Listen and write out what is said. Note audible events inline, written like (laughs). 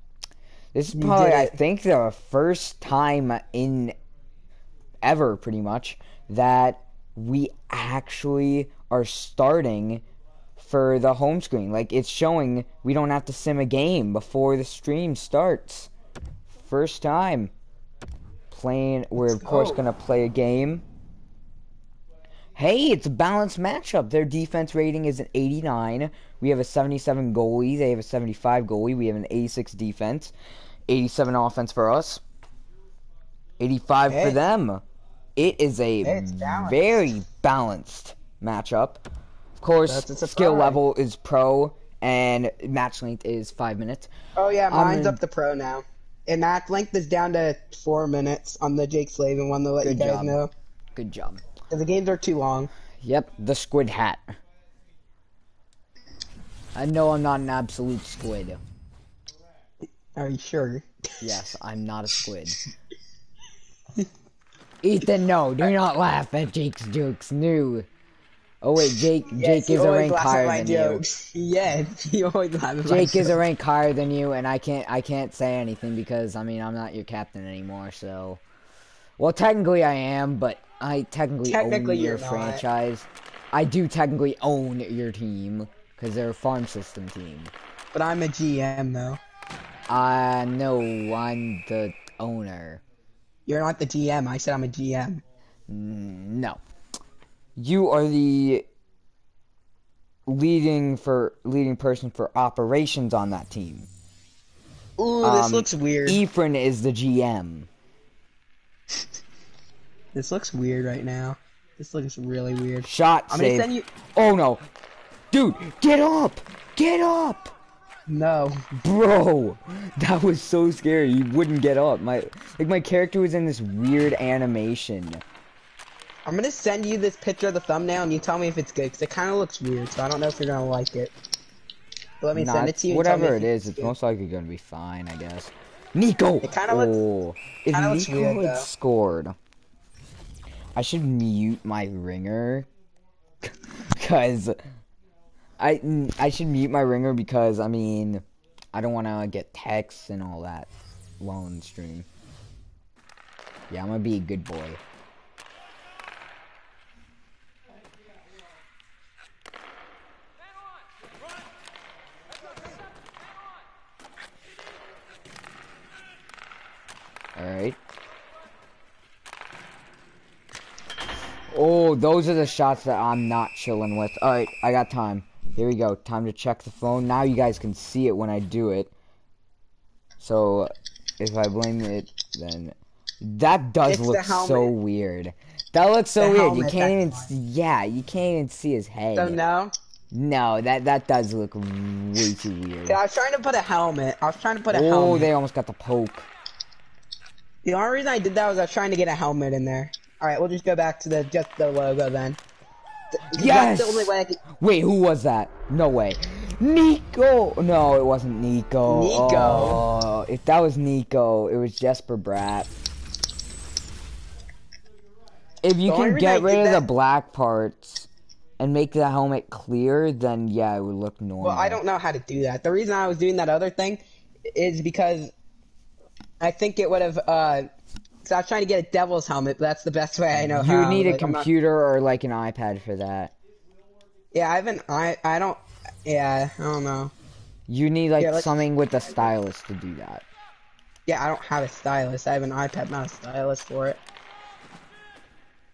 This is probably, I think, the first time in ever, pretty much, that we actually are starting for the home screen. Like, it's showing we don't have to sim a game before the stream starts. First time. Playing, we're of course going to play a game. Hey, it's a balanced matchup. Their defense rating is an 89. We have a 77 goalie. They have a 75 goalie. We have an 86 defense. 87 offense for us. 85 hey. for them. It is a balanced. very balanced matchup. Of course, skill level is pro, and match length is five minutes. Oh yeah, mine's um, up to pro now. And match length is down to four minutes on the Jake Slavin one. To let you guys job. know. Good job. The games are too long. Yep, the squid hat. I know I'm not an absolute squid. Are you sure? Yes, I'm not a squid. (laughs) Ethan, no, do not laugh at Jake's jokes. No. Oh wait, Jake. Yes, Jake is a rank higher than jokes. you. Yeah, he always laughs. Jake is a rank higher than you, and I can't. I can't say anything because I mean I'm not your captain anymore. So, well, technically I am, but I technically, technically own your franchise. I do technically own your team because they're a farm system team. But I'm a GM though. Uh no, I'm the owner. You're not the GM. I said I'm a GM. Mm, no. You are the leading for leading person for operations on that team. Ooh, um, this looks weird. Efren is the GM. this looks weird right now. This looks really weird. Shot I'm. Gonna send you... Oh no, dude, get up, get up. No. Bro, that was so scary. You wouldn't get up. My like my character was in this weird animation. I'm gonna send you this picture of the thumbnail and you tell me if it's good because it kind of looks weird. So I don't know if you're gonna like it. But let me nah, send it to you. Whatever it is, it's most likely gonna be fine, I guess. Nico. It kind of oh, looks. If Nico looks weird, had scored, I should mute my ringer (laughs) because I I should mute my ringer because I mean I don't want to get texts and all that while on stream. Yeah, I'm gonna be a good boy. Alright. Oh, those are the shots that I'm not chilling with. Alright, I got time. Here we go. Time to check the phone. Now you guys can see it when I do it. So, if I blame it, then... That does it's look so weird. That looks so the weird. Helmet, you can't even... See, yeah, you can't even see his head. So no? No, that that does look way too weird. Yeah, I was trying to put a helmet. I was trying to put a oh, helmet. Oh, they almost got the poke. The only reason I did that was I was trying to get a helmet in there. Alright, we'll just go back to the just the logo then. Yes! Wait, who was that? No way. Nico! No, it wasn't Nico. Nico. Oh, if that was Nico, it was Jesper Bratt. If you the can get rid of that... the black parts and make the helmet clear, then yeah, it would look normal. Well, I don't know how to do that. The reason I was doing that other thing is because I think it would have uh, so I was trying to get a devil's helmet, but that's the best way I know you how. You need like, a computer not... or like an iPad for that. Yeah, I haven't. I I don't. Yeah, I don't know. You need like yeah, something with a stylus to do that. Yeah, I don't have a stylus. I have an iPad, not a stylus for it.